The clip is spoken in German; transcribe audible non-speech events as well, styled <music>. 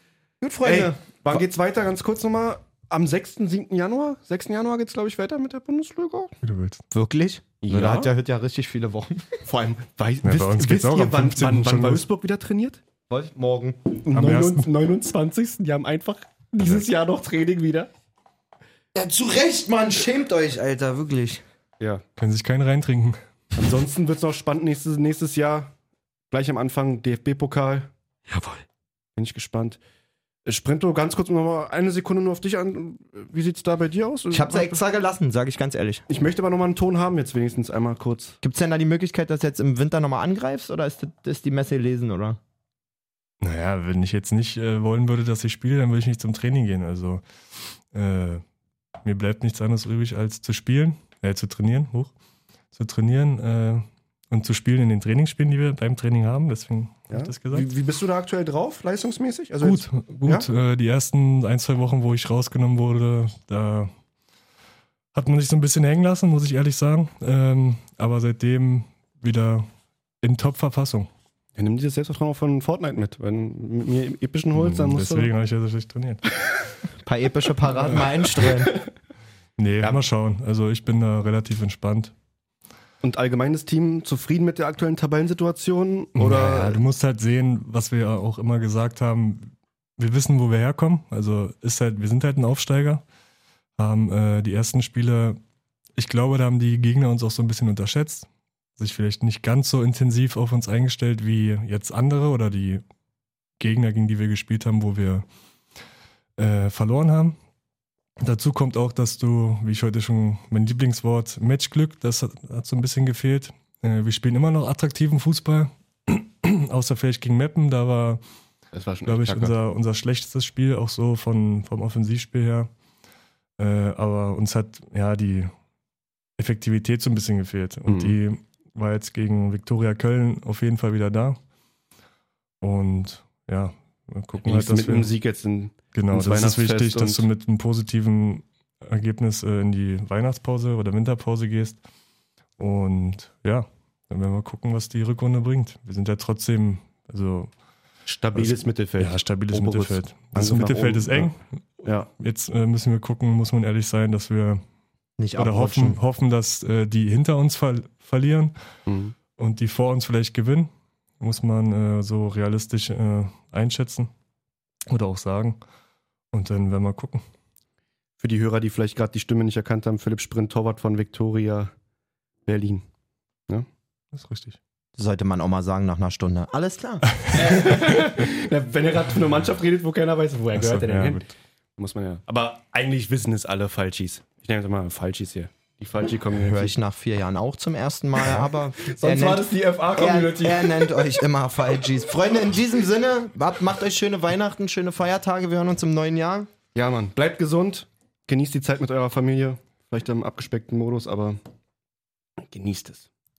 Gut, Freunde. Ey, wann geht's weiter? Ganz kurz nochmal. Am 6., 7. Januar? 6. Januar geht's, glaube ich, weiter mit der Bundesliga. Wie du willst. Wirklich? Ja. Da hat der Hütt ja richtig viele Wochen. <laughs> Vor allem, weil, Ja, bei uns geht's auch am 15. schon los. wieder trainiert? Wolf, morgen. Am 1.. 29. Die haben einfach dieses Jahr noch Training wieder. Ja, zu Recht, Mann. Schämt euch, Alter, wirklich. Ja. Können sich keinen reintrinken. Ansonsten wird's noch spannend nächstes, nächstes Jahr. Gleich am Anfang DFB-Pokal. Jawohl. Bin ich gespannt. Äh, Sprinto, ganz kurz nochmal eine Sekunde nur auf dich an. Wie sieht's da bei dir aus? Ich hab's ja extra gelassen, sage ich ganz ehrlich. Ich möchte aber nochmal einen Ton haben, jetzt wenigstens einmal kurz. Gibt's denn da die Möglichkeit, dass du jetzt im Winter nochmal angreifst oder ist, das- ist die Messe lesen, oder? Naja, wenn ich jetzt nicht äh, wollen würde, dass ich spiele, dann würde ich nicht zum Training gehen. Also äh, mir bleibt nichts anderes übrig, als zu spielen, äh, zu trainieren, hoch, zu trainieren äh, und zu spielen in den Trainingsspielen, die wir beim Training haben. Deswegen habe Ja? ich das gesagt. Wie, wie bist du da aktuell drauf, leistungsmäßig? Also gut, jetzt- gut. Ja? Äh, die ersten ein, zwei Wochen, wo ich rausgenommen wurde, da hat man sich so ein bisschen hängen lassen, muss ich ehrlich sagen. Ähm, aber seitdem wieder in Top-Verfassung. Ja, nimm dir das Selbstvertrauen auch von Fortnite mit. Wenn du mit mir epischen holst, dann musst Hm, Deswegen du. habe ich ja so schlecht trainiert. Ein paar epische Paraden mal einstreuen. Nee, mal schauen. Also ich bin da relativ entspannt. Und allgemein das Team zufrieden mit der aktuellen Tabellensituation? Oder Naja, du musst halt sehen, was wir auch immer gesagt haben. Wir wissen, wo wir herkommen. Also ist halt, wir sind halt ein Aufsteiger. Haben äh, die ersten Spiele, ich glaube, da haben die Gegner uns auch so ein bisschen unterschätzt. Sich vielleicht nicht ganz so intensiv auf uns eingestellt wie jetzt andere oder die Gegner, gegen die wir gespielt haben, wo wir äh, verloren haben. Dazu kommt auch, dass du, wie ich heute schon, mein Lieblingswort, Matchglück, das hat, hat so ein bisschen gefehlt. Äh, wir spielen immer noch attraktiven Fußball, außer vielleicht gegen Meppen, da war, Das war schon glaube echt ich, kacke. unser, unser schlechtestes Spiel, auch so von, vom Offensivspiel her. Äh, aber uns hat ja die Effektivität so ein bisschen gefehlt. Und Mhm. die war jetzt gegen Viktoria Köln auf jeden Fall wieder da. Und ja, wir gucken Gehst halt, du dass mit wir, einem Sieg jetzt in, Genau, ins das ist Weihnachtsfest wichtig, dass und- du mit einem positiven Ergebnis äh, in die Weihnachtspause oder Winterpause gehst. Und ja, dann werden wir gucken, was die Rückrunde bringt. Wir sind ja trotzdem, also. Stabiles Mittelfeld. Ja, stabiles Oberes Mittelfeld. Angriff Das nach Mittelfeld oben, ist eng. Ja. Jetzt äh, müssen wir gucken, muss man ehrlich sein, dass wir Nicht oder abrutschen. hoffen, hoffen, dass äh, die hinter uns ver verlieren Mhm. und die vor uns vielleicht gewinnen. Muss man äh, so realistisch äh, einschätzen oder auch sagen. Und dann werden wir gucken. für die Hörer, die vielleicht gerade die Stimme nicht erkannt haben, Philipp Sprint, Torwart von Viktoria Berlin. Das ist richtig. Sollte man auch mal sagen nach einer Stunde. Alles <laughs> klar. Na, wenn er gerade von einer Mannschaft redet, wo keiner weiß, woher Ach so, gehört er denn ja, hin? gut. Muss man ja. Aber eigentlich wissen es alle Falschis. Ich nenne es mal Falschis hier. Die Höre Falschi-Community. ich nach vier Jahren auch zum ersten Mal, aber. <laughs> Sonst er war nennt- das die FA-Community. er, er nennt euch immer Falschis. Freunde, in diesem Sinne, habt- macht euch schöne Weihnachten, schöne Feiertage. Wir hören uns im neuen Jahr. Ja, Mann. Bleibt gesund. Genießt die Zeit mit eurer Familie. Vielleicht im abgespeckten Modus, aber genießt es.